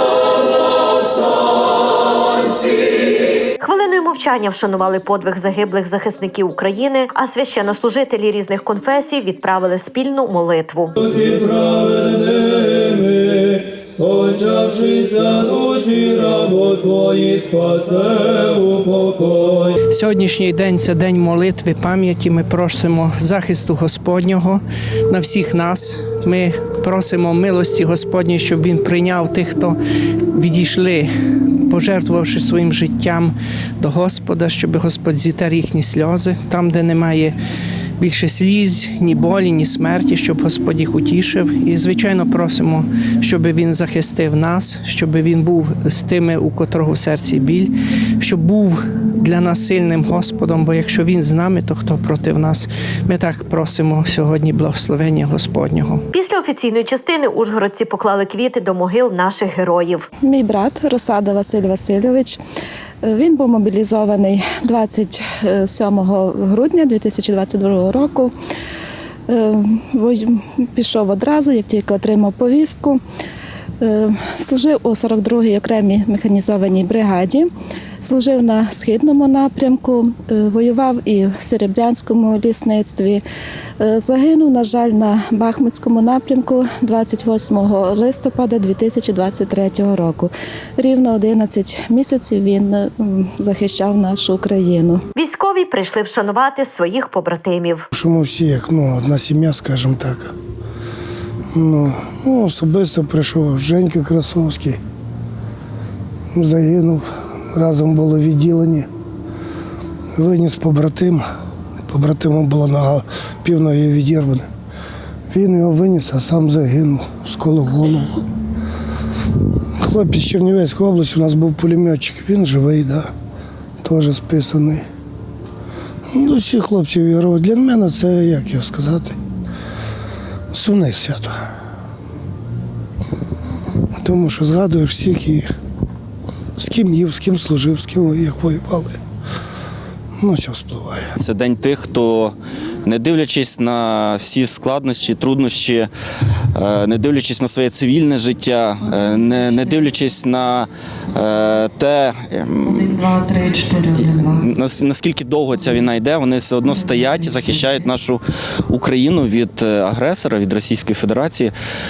Мовчання вшанували подвиг загиблих захисників України, а священнослужителі різних конфесій відправили спільну молитву. Скончавшися душі рабо Твої, спасе у покой. Сьогоднішній день це день молитви пам'яті. Ми просимо захисту Господнього на всіх нас. Ми просимо милості Господньої, щоб Він прийняв тих, хто відійшли, пожертвувавши своїм життям до Господа, щоб Господь зітер їхні сльози там, де немає. Більше сліз, ні болі, ні смерті, щоб Господь їх утішив. І, звичайно, просимо, щоб Він захистив нас, щоб Він був з тими, у котрого в серці біль, щоб був для нас сильним Господом, бо якщо Він з нами, то хто проти нас? Ми так просимо сьогодні благословення Господнього. Після офіційної частини ужгородці поклали квіти до могил наших героїв. Мій брат Росада Василь Васильович. Він був мобілізований 27 грудня 2022 року. Е, Пішов одразу, як тільки отримав повістку. Е, Служив у 42-й окремій механізованій бригаді, служив на східному напрямку, е, воював і в Серебрянському лісництві. Е, Загинув, на жаль, на Бахмутському напрямку 28 листопада 2023 року. Рівно 11 місяців він е, захищав нашу Україну. Військові прийшли вшанувати своїх побратимів. Що ми всі як ну, одна сім'я, скажімо так. Ну, ну, особисто прийшов Женька Красовський. Загинув. Разом було відділені. Виніс побратим. Побратиму була нога півної відірвана. Він його виніс, а сам загинув з коло голову. Хлопець Чернівецької області, у нас був пулеметчик, він живий, да. теж списаний. Ну, всі хлопці вірили. Для мене це, як його сказати, сумне свято. Тому що згадуєш всіх і з ким їв, з ким служив, з ким як воювали. Ну, що вспливає. Це день тих, хто, не дивлячись на всі складнощі, труднощі, е, не дивлячись на своє цивільне життя, е, не, не дивлячись на те, наскільки довго ця війна йде, вони все одно стоять і захищають нашу Україну від е, агресора, від Російської Федерації,